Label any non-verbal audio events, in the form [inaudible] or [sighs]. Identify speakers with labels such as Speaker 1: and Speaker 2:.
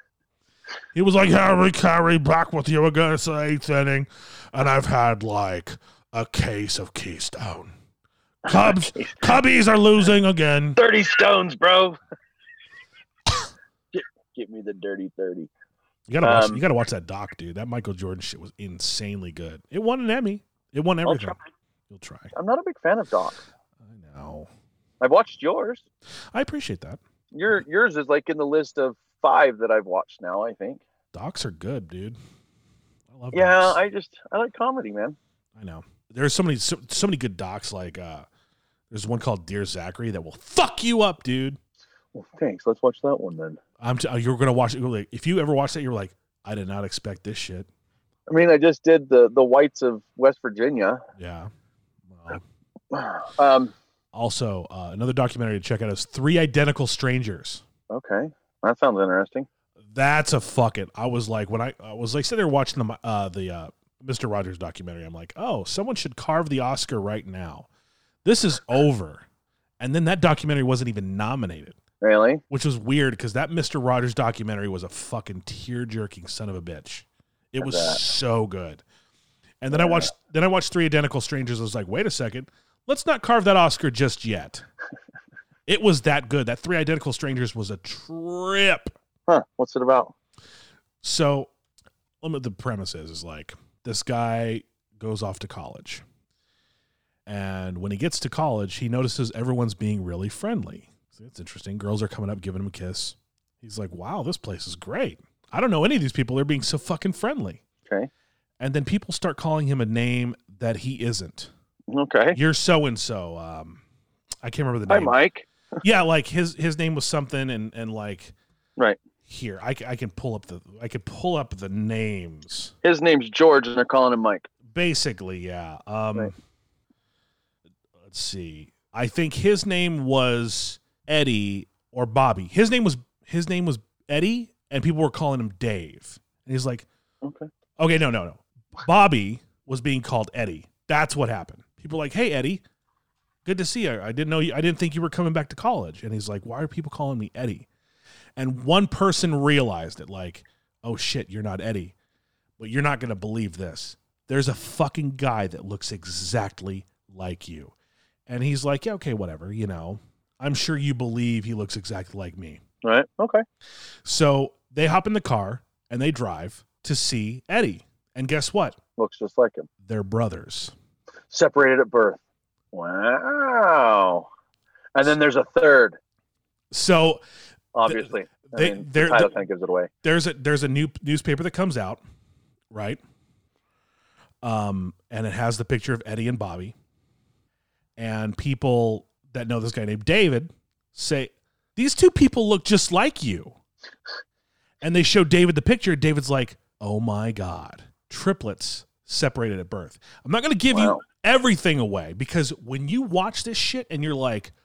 Speaker 1: He was like, Harry Carey, back with you again. It's the eighth inning. And I've had like a case of
Speaker 2: [laughs]
Speaker 1: Keystone. Cubs, Cubbies are losing again.
Speaker 2: 30 stones, bro. [laughs] get, get me the dirty 30.
Speaker 1: You gotta watch.
Speaker 2: Um,
Speaker 1: you gotta watch that doc, dude. That Michael Jordan shit was insanely good. It won an Emmy. It won
Speaker 2: I'll
Speaker 1: everything.
Speaker 2: try.
Speaker 1: You'll try.
Speaker 2: I'm not a big fan of Doc.
Speaker 1: No,
Speaker 2: I've watched yours.
Speaker 1: I appreciate that.
Speaker 2: Your yours is like in the list of five that I've watched now. I think.
Speaker 1: Docs are good, dude. I love.
Speaker 2: yeah,
Speaker 1: docs.
Speaker 2: I just I like comedy, man.
Speaker 1: I know. There's so many so, so many good docs like uh there's one called Dear Zachary that will fuck you up, dude.
Speaker 2: Well, thanks. Let's watch that one then.
Speaker 1: I'm t- uh, you're going to watch it you're like if you ever watch that you're like I did not expect this shit.
Speaker 2: I mean, I just did the the whites of West Virginia.
Speaker 1: Yeah.
Speaker 2: [sighs] Um.
Speaker 1: Also, uh, another documentary to check out is Three Identical Strangers.
Speaker 2: Okay, that sounds interesting.
Speaker 1: That's a fuck it. I was like when I, I was like sitting there watching the uh the uh Mr. Rogers documentary. I'm like, "Oh, someone should carve the Oscar right now. This is over." And then that documentary wasn't even nominated.
Speaker 2: Really?
Speaker 1: which was weird because that Mister Rogers documentary was a fucking tear jerking son of a bitch. It
Speaker 2: I
Speaker 1: was
Speaker 2: bet.
Speaker 1: so good, And then I watched then I watched Three Identical Strangers. I was like, wait a second, let's not carve that Oscar just yet. it was that good. That Three Identical Strangers was a trip.
Speaker 2: Huh? What's it about?
Speaker 1: So, let me- the premise is is like this guy goes off to college, and when he gets to college, he notices everyone's being really friendly. So it's interesting. Girls are coming up, giving him a kiss. He's like, "Wow, this place is great. I don't know any of these people. They're being so fucking friendly."
Speaker 2: Okay.
Speaker 1: And then people start calling him a name that he isn't.
Speaker 2: Okay.
Speaker 1: You're so and so. Um, I can't remember the
Speaker 2: Hi,
Speaker 1: name.
Speaker 2: Mike.
Speaker 1: yeah, like his his name was something, and and like
Speaker 2: Right.
Speaker 1: here I, c- I can pull up the I can pull up the names
Speaker 2: His name's George, and they're calling him Mike.
Speaker 1: basically yeah um let's see I think his name was Eddie or Bobby his name was his name was Eddie and people were calling him Dave and he's like
Speaker 2: Okay.
Speaker 1: okay no no no Bobby was being called Eddie that's what happened people were like hey Eddie good to see you I didn't know you I didn't think you were coming back to college and he's like why are people calling me Eddie and one person realized it like oh shit you're not Eddie but you're not going to believe this. There's a fucking guy that looks exactly like you. And he's like, yeah, okay, whatever, you know. I'm sure you believe he looks exactly like me.
Speaker 2: Right. Okay.
Speaker 1: So they hop in the car and they drive to see Eddie. And guess what?
Speaker 2: Looks just like him.
Speaker 1: They're brothers.
Speaker 2: Separated at birth. Wow. And then there's a third,
Speaker 1: So
Speaker 2: obviously. I
Speaker 1: they-
Speaker 2: mean, the
Speaker 1: they're-
Speaker 2: title
Speaker 1: they're-
Speaker 2: kind of gives it away.
Speaker 1: there's a there's a new newspaper that comes out, right? Um, and it has the picture of Eddie and Bobby. And people that know this guy named David say, These two people look just like you. And they show David the picture. David's like, Oh my God. Triplets separated at birth. I'm not gonna give you everything away because when you watch this shit and you're like,